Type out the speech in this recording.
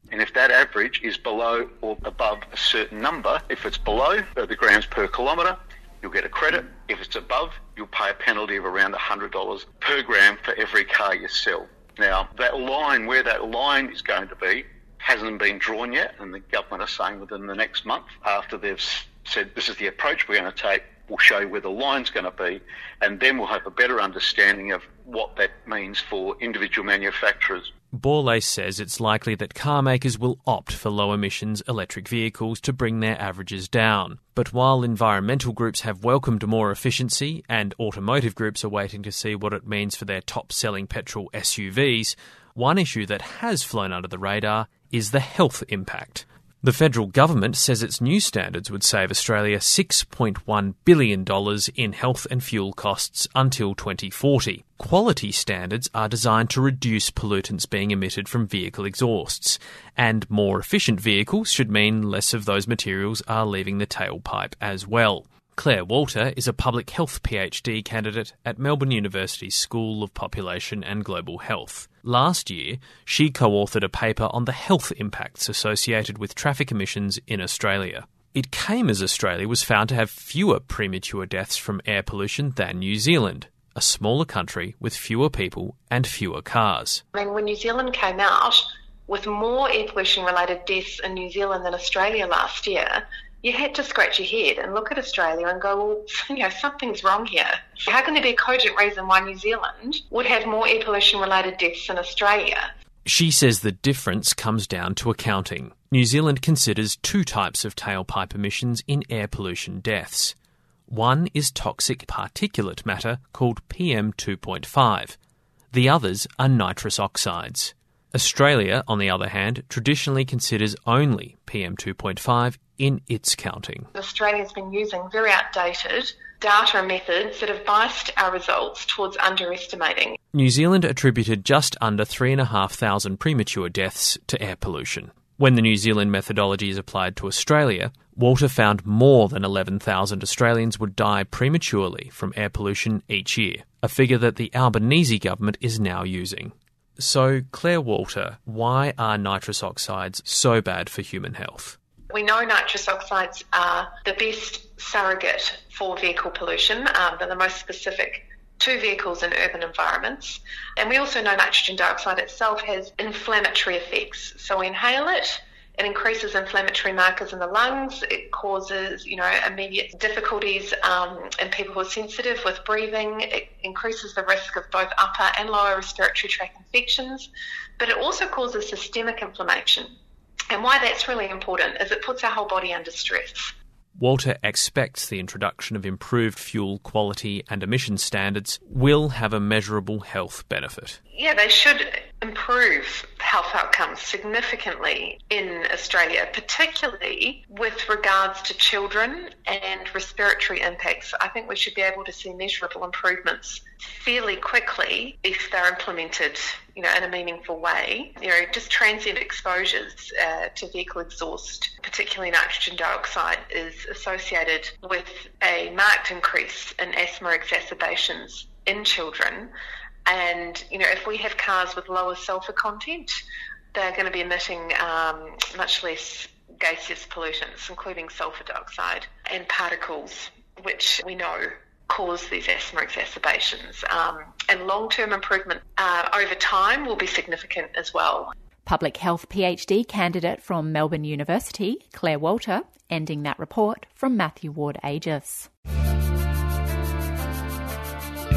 And if that average is below or above a certain number, if it's below the grams per kilometre, you'll get a credit. If it's above, you'll pay a penalty of around $100 per gram for every car you sell. Now, that line, where that line is going to be, hasn't been drawn yet, and the government are saying within the next month, after they've said this is the approach we're going to take, we'll show you where the line's going to be, and then we'll have a better understanding of what that means for individual manufacturers. Borlace says it's likely that car makers will opt for low emissions electric vehicles to bring their averages down. But while environmental groups have welcomed more efficiency and automotive groups are waiting to see what it means for their top selling petrol SUVs, one issue that has flown under the radar is the health impact. The federal government says its new standards would save Australia $6.1 billion in health and fuel costs until 2040. Quality standards are designed to reduce pollutants being emitted from vehicle exhausts, and more efficient vehicles should mean less of those materials are leaving the tailpipe as well. Claire Walter is a public health PhD candidate at Melbourne University's School of Population and Global Health. Last year, she co authored a paper on the health impacts associated with traffic emissions in Australia. It came as Australia was found to have fewer premature deaths from air pollution than New Zealand, a smaller country with fewer people and fewer cars. I mean, when New Zealand came out with more air pollution related deaths in New Zealand than Australia last year, you had to scratch your head and look at Australia and go, well, you know, something's wrong here. How can there be a cogent reason why New Zealand would have more air pollution related deaths than Australia? She says the difference comes down to accounting. New Zealand considers two types of tailpipe emissions in air pollution deaths. One is toxic particulate matter called PM2.5. The others are nitrous oxides. Australia, on the other hand, traditionally considers only PM2.5 in its counting. Australia's been using very outdated data and methods that have biased our results towards underestimating. New Zealand attributed just under 3,500 premature deaths to air pollution. When the New Zealand methodology is applied to Australia, Walter found more than 11,000 Australians would die prematurely from air pollution each year, a figure that the Albanese government is now using. So, Claire Walter, why are nitrous oxides so bad for human health? We know nitrous oxides are the best surrogate for vehicle pollution. Um, they're the most specific to vehicles in urban environments. And we also know nitrogen dioxide itself has inflammatory effects. So we inhale it, it increases inflammatory markers in the lungs. It causes, you know, immediate difficulties um, in people who are sensitive with breathing. It increases the risk of both upper and lower respiratory tract infections. But it also causes systemic inflammation. And why that's really important is it puts our whole body under stress. Walter expects the introduction of improved fuel quality and emission standards will have a measurable health benefit. Yeah, they should improve health outcomes significantly in Australia, particularly with regards to children and respiratory impacts. I think we should be able to see measurable improvements fairly quickly if they're implemented, you know, in a meaningful way. You know, just transient exposures uh, to vehicle exhaust, particularly nitrogen dioxide, is associated with a marked increase in asthma exacerbations in children. And, you know, if we have cars with lower sulfur content, they're going to be emitting um, much less gaseous pollutants, including sulfur dioxide and particles, which we know cause these asthma exacerbations. Um, and long term improvement uh, over time will be significant as well. Public Health PhD candidate from Melbourne University, Claire Walter, ending that report from Matthew Ward Agius.